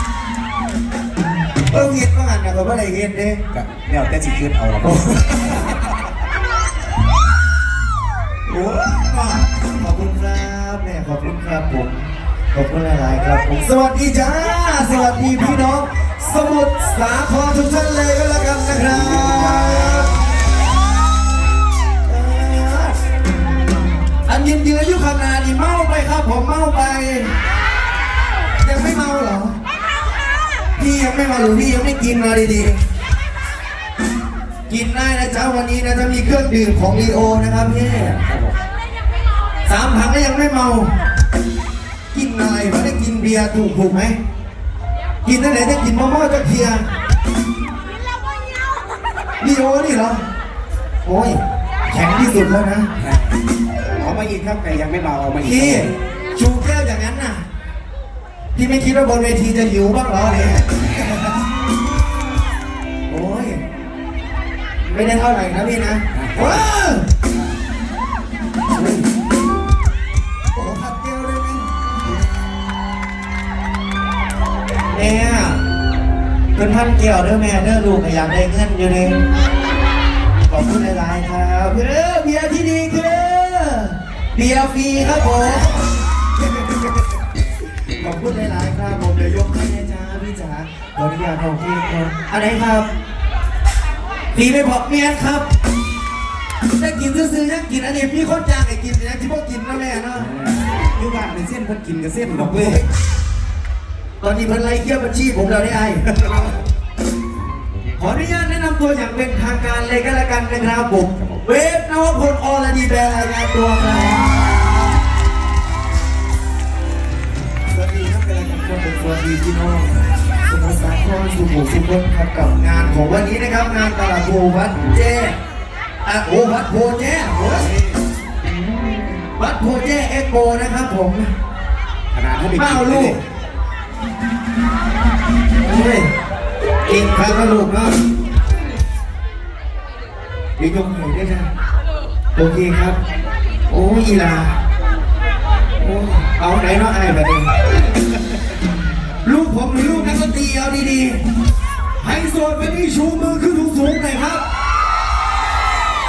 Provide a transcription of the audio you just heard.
เออเห็นว่างันนะก็ไม่ได้เห็นเด้กับเดี๋ยวแต่สิคืนเอาละโอ้โหขอบคุณครับแม่ขอบคุณครับผมขอบคุณหลายๆครับผมสวัสดีจ้า สวัสดีพี่น้อง สมุทรสาครทุกท่านเลยก็แล้วกันนะครับ ผมเมาไป ยังไม่เมาเหรอ พี่ยังไม่เมาหรือพี่ยังไม่กินมาดีๆ กินได้นะจ๊ะวันนี้นะจะมีเครื่องดื่มของลีโอนะครับพี่ครับผมสามถังแล้วยังไม่เมา กินอะไรวะได้กินเบียร์ถูกถูกไหม กินตั้งแต่ได้กินมะม่วงจะเทียร์ลีโอนี่เหรอ โอ้ยแข็งที่สุดแล้วนะเอา มาอีกครับแต่ยังไม่เมาเอามาอีกพี่ชูแก้วอย่างนั้นน่ะ พี่ไม่คิดว่าบนเวทีจะหิวบ้างเหรอเนี่ยโอ้ยไม่ได้เท่าไหร่นะพี่นะว้าวโอ้ผัดแก้วได้ไหมแม่เป็นพันเกี่ยวเด้อแม่เด้อลูกก็อยากได้เงินอยู่เลยขอบคุณหลายๆครับเออเบียร์ที่ดีคือ เบียร์ฟรีครับผม ขอบคุณหลายๆครับผมเดี๋ยวยกให้นะจ๊ะพี่จ๋าขออนุญาตของพี่ครับอะไรครับพีไม่บอกเมียนครับได้กินซื้อๆยังกินอันนี้พี่คนจ้างไอ้กินนะที่พวกกินนะแม่เนาะอยู่บ้านเป็นเส้นเพิ่นกินกับเส้นบดอกเว้ยตอนนี้เพิ่นไล่เคี่ยวบัญชีผมแล้วได้ไอ้ขออนุญาตแนะนำตัวอย่างเป็นทางการเลยก็แล้วกันนะครับผม เวฟนวพลอรดีแบร์รายงานตัวครับ สาครสุโขทัยสุพรรณครับกับงานของวันนี้นะครับ งานตลาดโพวัดเจอะโอวัดโพแจ้โอ้ยวัดโพแจ้เอ็กโปนะครับผมขนาดเขาไปเป้าลูกเฮ้ยเก่งครับนะลูกเนาะเดี๋ยวยกหน่อยด้วยนะโอเคครับ โอ้ยอีลาโอ้เอาไหนเนาะไอ้แบบนี้ ดนตรีเอาดีๆให้โสดไปที่ชูมือขึ้นสูงๆหน่อยครับ